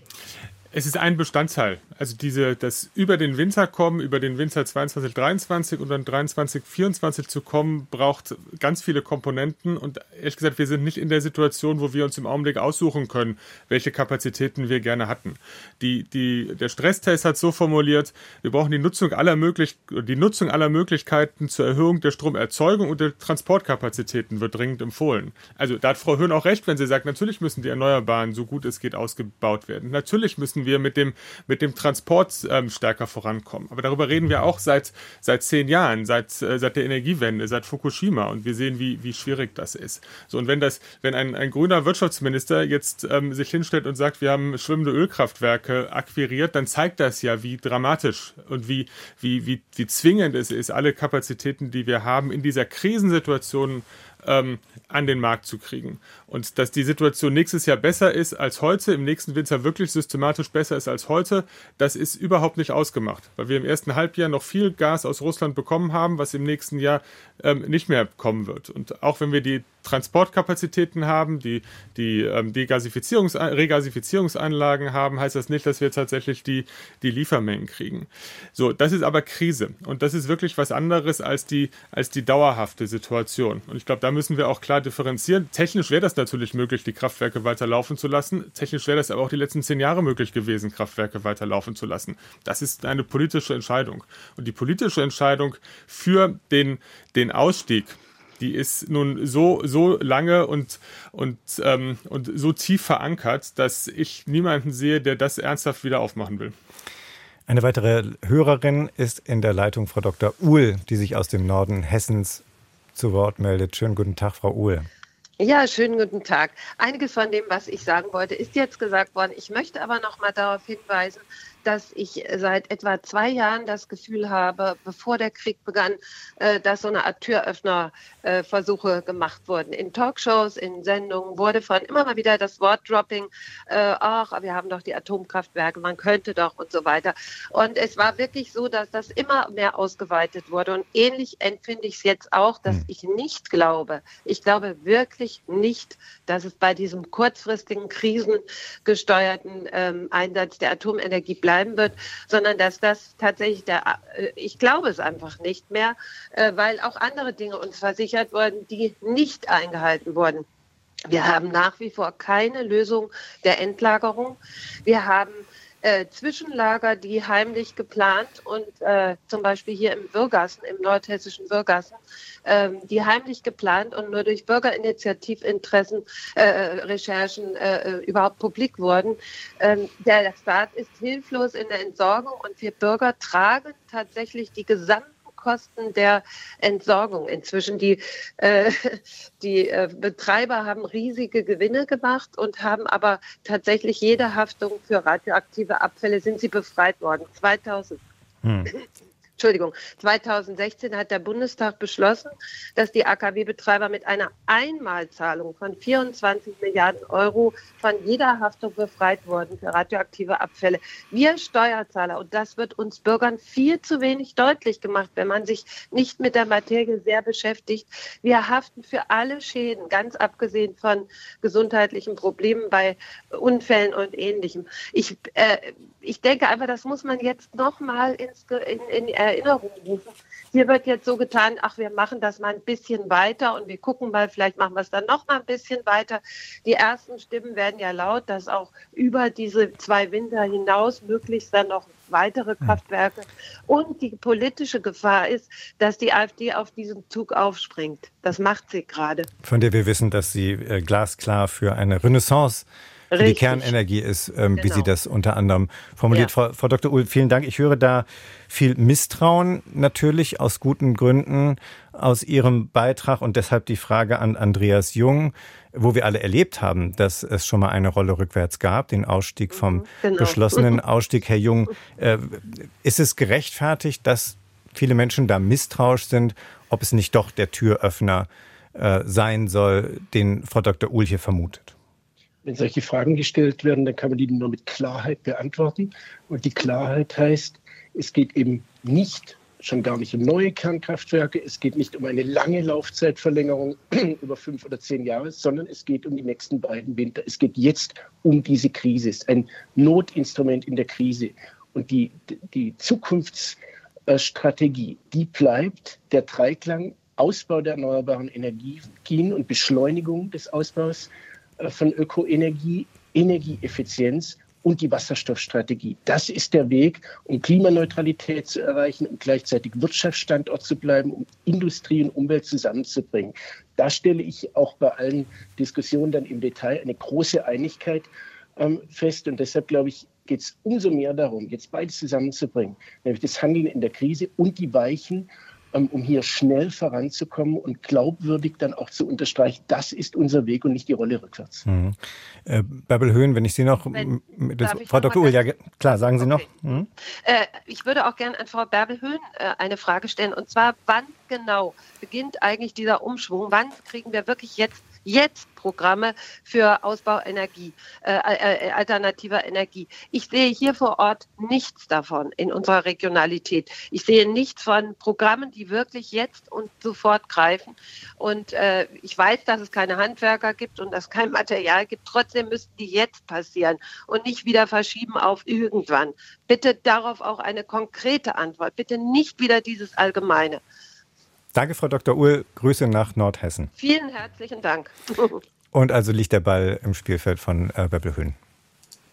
Es ist ein Bestandteil. Also diese, das über den Winter kommen, über den Winter 22, 23 und dann 23, 24 zu kommen, braucht ganz viele Komponenten. Und ehrlich gesagt, wir sind nicht in der Situation, wo wir uns im Augenblick aussuchen können, welche Kapazitäten wir gerne hatten. Die, die, der Stresstest hat so formuliert, wir brauchen die Nutzung aller möglich, die Nutzung aller Möglichkeiten zur Erhöhung der Stromerzeugung und der Transportkapazitäten wird dringend empfohlen. Also da hat Frau Höhn auch recht, wenn sie sagt, natürlich müssen die Erneuerbaren so gut es geht ausgebaut werden. Natürlich müssen wir mit dem, mit dem Transport ähm, stärker vorankommen. Aber darüber reden wir auch seit, seit zehn Jahren, seit, äh, seit der Energiewende, seit Fukushima. Und wir sehen, wie, wie schwierig das ist. So, und wenn das, wenn ein, ein grüner Wirtschaftsminister jetzt ähm, sich hinstellt und sagt, wir haben schwimmende Ölkraftwerke akquiriert, dann zeigt das ja, wie dramatisch und wie, wie, wie, wie zwingend es ist, alle Kapazitäten, die wir haben, in dieser Krisensituation ähm, an den Markt zu kriegen. Und dass die Situation nächstes Jahr besser ist als heute, im nächsten Winter wirklich systematisch besser ist als heute, das ist überhaupt nicht ausgemacht, weil wir im ersten Halbjahr noch viel Gas aus Russland bekommen haben, was im nächsten Jahr ähm, nicht mehr kommen wird. Und auch wenn wir die Transportkapazitäten haben, die, die ähm, Degasifizierungs Regasifizierungsanlagen haben, heißt das nicht, dass wir tatsächlich die, die Liefermengen kriegen. So, das ist aber Krise. Und das ist wirklich was anderes als die, als die dauerhafte Situation. Und ich glaube, da müssen wir auch klar differenzieren. Technisch wäre das natürlich möglich, die Kraftwerke weiterlaufen zu lassen. Technisch wäre das aber auch die letzten zehn Jahre möglich gewesen, Kraftwerke weiterlaufen zu lassen. Das ist eine politische Entscheidung. Und die politische Entscheidung für den, den Ausstieg die ist nun so, so lange und, und, ähm, und so tief verankert, dass ich niemanden sehe, der das ernsthaft wieder aufmachen will. Eine weitere Hörerin ist in der Leitung Frau Dr. Uhl, die sich aus dem Norden Hessens zu Wort meldet. Schönen guten Tag, Frau Uhl. Ja, schönen guten Tag. Einiges von dem, was ich sagen wollte, ist jetzt gesagt worden. Ich möchte aber noch mal darauf hinweisen, dass ich seit etwa zwei Jahren das Gefühl habe, bevor der Krieg begann, äh, dass so eine Art Türöffnerversuche gemacht wurden. In Talkshows, in Sendungen wurde von immer mal wieder das Wort Dropping, äh, ach, wir haben doch die Atomkraftwerke, man könnte doch und so weiter. Und es war wirklich so, dass das immer mehr ausgeweitet wurde. Und ähnlich empfinde ich es jetzt auch, dass hm. ich nicht glaube, ich glaube wirklich nicht, dass es bei diesem kurzfristigen, krisengesteuerten ähm, Einsatz der Atomenergie bleibt bleiben wird, sondern dass das tatsächlich der, äh, ich glaube es einfach nicht mehr, äh, weil auch andere Dinge uns versichert wurden, die nicht eingehalten wurden. Wir haben nach wie vor keine Lösung der Endlagerung. Wir haben äh, Zwischenlager, die heimlich geplant und äh, zum Beispiel hier im Würgassen, im nordhessischen Würgassen, ähm, die heimlich geplant und nur durch Bürgerinitiativinteressen, äh, Recherchen äh, überhaupt publik wurden. Ähm, der Staat ist hilflos in der Entsorgung und wir Bürger tragen tatsächlich die gesamten Kosten der Entsorgung inzwischen. Die, äh, die äh, Betreiber haben riesige Gewinne gemacht und haben aber tatsächlich jede Haftung für radioaktive Abfälle sind sie befreit worden. 2000. Hm. Entschuldigung, 2016 hat der Bundestag beschlossen, dass die AKW-Betreiber mit einer Einmalzahlung von 24 Milliarden Euro von jeder Haftung befreit wurden für radioaktive Abfälle. Wir Steuerzahler, und das wird uns Bürgern viel zu wenig deutlich gemacht, wenn man sich nicht mit der Materie sehr beschäftigt. Wir haften für alle Schäden, ganz abgesehen von gesundheitlichen Problemen bei Unfällen und Ähnlichem. Ich, äh, ich denke einfach, das muss man jetzt nochmal in, in, in Erinnerung rufen. Hier wird jetzt so getan, ach, wir machen das mal ein bisschen weiter und wir gucken mal, vielleicht machen wir es dann noch mal ein bisschen weiter. Die ersten Stimmen werden ja laut, dass auch über diese zwei Winter hinaus möglichst dann noch weitere hm. Kraftwerke. Und die politische Gefahr ist, dass die AfD auf diesen Zug aufspringt. Das macht sie gerade. Von der wir wissen, dass sie äh, glasklar für eine Renaissance für die Kernenergie ist, ähm, genau. wie Sie genau. das unter anderem formuliert. Ja. Frau, Frau Dr. Uhl, vielen Dank. Ich höre da viel Misstrauen natürlich aus guten Gründen aus Ihrem Beitrag und deshalb die Frage an Andreas Jung, wo wir alle erlebt haben, dass es schon mal eine Rolle rückwärts gab, den Ausstieg vom mhm, genau. beschlossenen Ausstieg. Herr Jung, äh, ist es gerechtfertigt, dass viele Menschen da misstrauisch sind, ob es nicht doch der Türöffner äh, sein soll, den Frau Dr. Uhl hier vermutet? Wenn solche Fragen gestellt werden, dann kann man die nur mit Klarheit beantworten. Und die Klarheit heißt, es geht eben nicht, schon gar nicht um neue Kernkraftwerke, es geht nicht um eine lange Laufzeitverlängerung über fünf oder zehn Jahre, sondern es geht um die nächsten beiden Winter. Es geht jetzt um diese Krise. Es ist ein Notinstrument in der Krise. Und die, die Zukunftsstrategie, die bleibt der Dreiklang Ausbau der erneuerbaren Energien und Beschleunigung des Ausbaus von Ökoenergie, Energieeffizienz und die Wasserstoffstrategie. Das ist der Weg, um Klimaneutralität zu erreichen und gleichzeitig Wirtschaftsstandort zu bleiben, um Industrie und Umwelt zusammenzubringen. Da stelle ich auch bei allen Diskussionen dann im Detail eine große Einigkeit ähm, fest. Und deshalb glaube ich, geht es umso mehr darum, jetzt beides zusammenzubringen, nämlich das Handeln in der Krise und die Weichen um hier schnell voranzukommen und glaubwürdig dann auch zu unterstreichen, das ist unser Weg und nicht die Rolle rückwärts. Mhm. Äh, Bärbel Höhn, wenn ich Sie noch, wenn, das, Frau Dr. Uhl, ja klar, sagen Sie okay. noch. Mhm. Äh, ich würde auch gerne an Frau Bärbel Höhn äh, eine Frage stellen und zwar, wann genau beginnt eigentlich dieser Umschwung? Wann kriegen wir wirklich jetzt jetzt Programme für Ausbau Energie, äh, äh, alternativer Energie. Ich sehe hier vor Ort nichts davon in unserer Regionalität. Ich sehe nichts von Programmen, die wirklich jetzt und sofort greifen. Und äh, ich weiß, dass es keine Handwerker gibt und dass es kein Material gibt. Trotzdem müssten die jetzt passieren und nicht wieder verschieben auf irgendwann. Bitte darauf auch eine konkrete Antwort. Bitte nicht wieder dieses Allgemeine. Danke, Frau Dr. Uhl. Grüße nach Nordhessen. Vielen herzlichen Dank. Und also liegt der Ball im Spielfeld von äh, Böbbelhöhen.